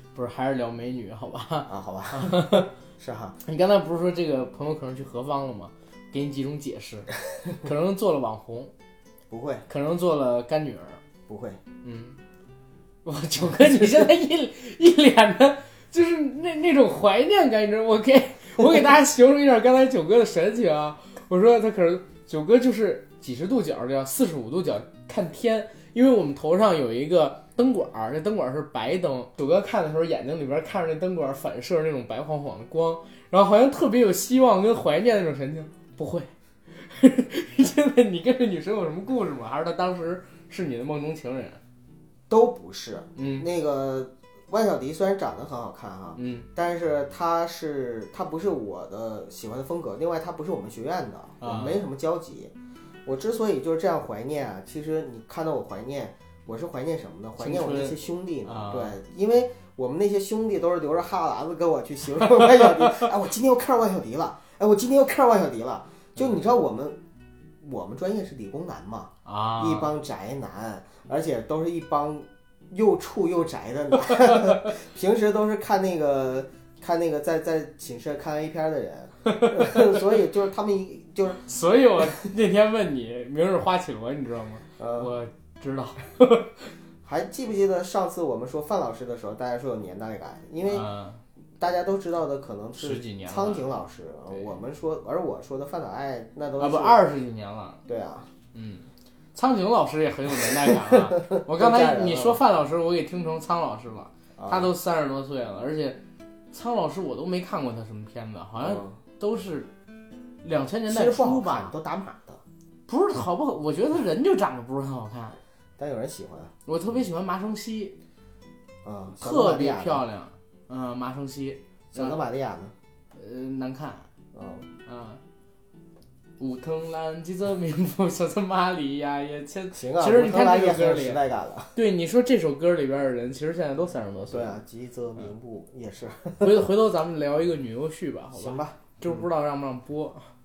不是还是聊美女好吧？ 啊，好吧，是哈，你刚才不是说这个朋友可能去何方了吗？给你几种解 释，可能做了网红，不会可能做了干女儿，不会，嗯， 哇，九哥，你现在一一脸的，就是那那种怀念感，你知道吗？我给我给大家形容一下刚才九哥的神情啊，我说他可是九哥就是几十度角这样，四十五度角看天，因为我们头上有一个灯管儿，那灯管儿是白灯，九哥看的时候眼睛里边看着那灯管儿反射那种白晃晃的光，然后好像特别有希望跟怀念那种神情，不会。 现在你跟这女生有什么故事吗？还是她当时是你的梦中情人？都不是。嗯那个万小迪虽然长得很好看哈，嗯但是她是她不是我的喜欢的风格，另外她不是我们学院的，我啊们没什么交集。我之所以就是这样怀念啊，其实你看到我怀念，我是怀念什么呢？怀念我青春那些兄弟呢？啊对，因为我们那些兄弟都是留着哈喇子跟我去形容万小迪，哎，我今天又看上万小迪了，哎，我今天又看上万小迪了。就你知道我们，我们专业是理工男嘛，啊一帮宅男，而且都是一帮又处又宅的男， 平时都是看那个看那个在在寝室看 A 片的 人，所以就是他们一就是所以我那天问你明日花绮罗，你知道吗？呃，我知道，还记不记得上次我们说范老师的时候，大家说有年代感，因为嗯大家都知道的可能十是几年了苍井老师，呃对我们说而我说的范岛爱那都是啊不二十几年了，对啊，嗯，苍井老师也很有年代 感了。我刚真吓才人你了说范老师，我给听成苍老师了，啊他都三十多岁了，而且苍老师我都没看过他什么片子，好像嗯都是两千年其代实不好初看，吧，都打码的，不是好不好？我觉得他人就长得不是很好看，但有人喜欢我特别喜欢麻生希，啊，小泽特玛利别亚呢漂亮，嗯，麻生希，小泽玛利亚呢，呃，难看。嗯。啊，武藤兰吉泽明步小泽玛里亚也千。行啊，其实你乌看克兰这个也很歌有里时代感了。对你说这首歌里边的人，其实现在都三十多岁对了。啊，吉泽明步也是，回回头咱们聊一个女优序吧，好吧？行吧。就是不知道让不让播。